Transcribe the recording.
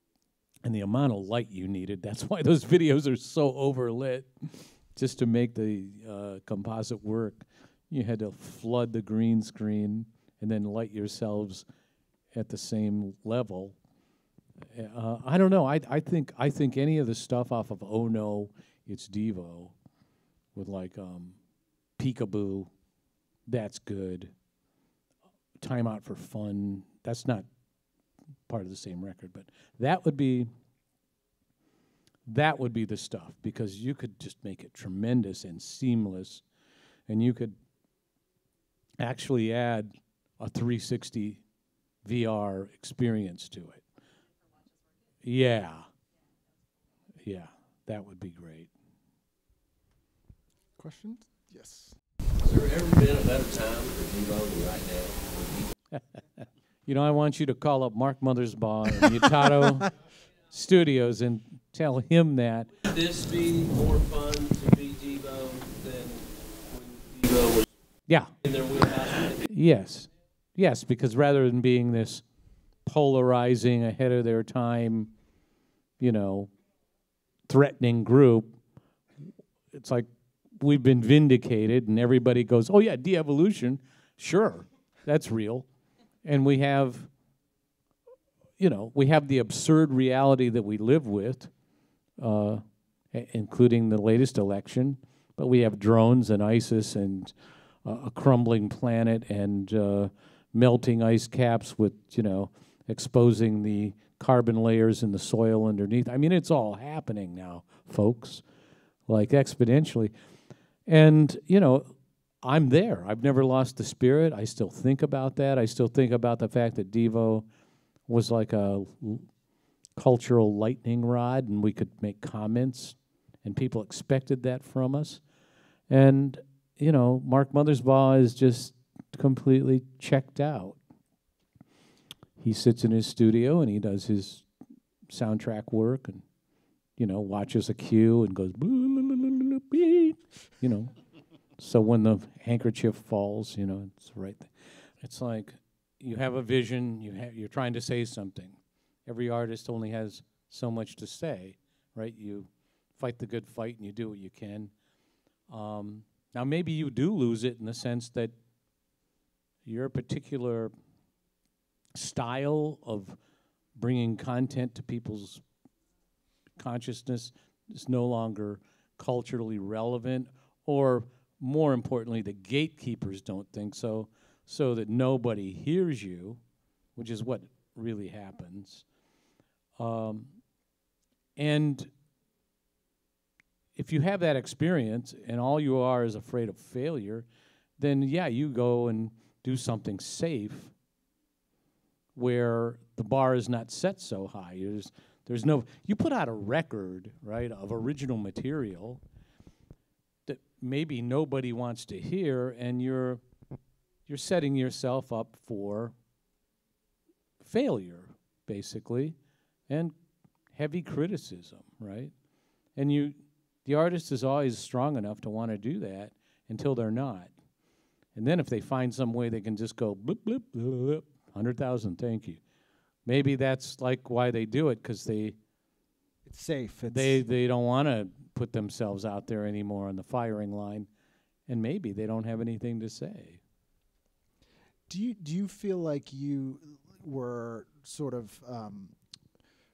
and the amount of light you needed. That's why those videos are so overlit. Just to make the uh, composite work, you had to flood the green screen and then light yourselves at the same level. Uh, I don't know. I I think I think any of the stuff off of Oh No, It's Devo, with like um, Peekaboo, that's good. Time Out for Fun, that's not part of the same record, but that would be that would be the stuff because you could just make it tremendous and seamless, and you could actually add a 360 VR experience to it. Yeah. Yeah, that would be great. Questions? Yes. Has there ever been a better time for Devo than right now? You know, I want you to call up Mark Mothersbaugh and Mutato Studios and tell him that. Would this be more fun to be Devo than when Devo was Yeah. in their wheelhouse? Yes. Yes, because rather than being this polarizing, ahead of their time, you know, threatening group, it's like we've been vindicated and everybody goes, oh, yeah, de evolution. Sure, that's real. And we have, you know, we have the absurd reality that we live with, uh, including the latest election, but we have drones and ISIS and uh, a crumbling planet and uh, melting ice caps with, you know, exposing the carbon layers in the soil underneath. I mean, it's all happening now, folks, like exponentially. And, you know, I'm there. I've never lost the spirit. I still think about that. I still think about the fact that Devo was like a cultural lightning rod and we could make comments and people expected that from us. And, you know, Mark Mothersbaugh is just completely checked out. He sits in his studio and he does his soundtrack work and, you know, watches a cue and goes, you know. So when the handkerchief falls, you know, it's right. It's like you have a vision, you have, you're trying to say something. Every artist only has so much to say, right? You fight the good fight and you do what you can. Um, now, maybe you do lose it in the sense that your particular style of bringing content to people's consciousness is no longer culturally relevant, or more importantly, the gatekeepers don't think so, so that nobody hears you, which is what really happens. Um, and if you have that experience and all you are is afraid of failure, then yeah, you go and do something safe where the bar is not set so high. There's, there's no, you put out a record, right, of original material that maybe nobody wants to hear, and you're, you're setting yourself up for failure, basically, and heavy criticism, right? And you, the artist is always strong enough to want to do that until they're not. And then if they find some way they can just go blip blip blip, blip hundred thousand, thank you. Maybe that's like why they do it because they It's safe. It's they they don't want to put themselves out there anymore on the firing line, and maybe they don't have anything to say. Do you do you feel like you were sort of um,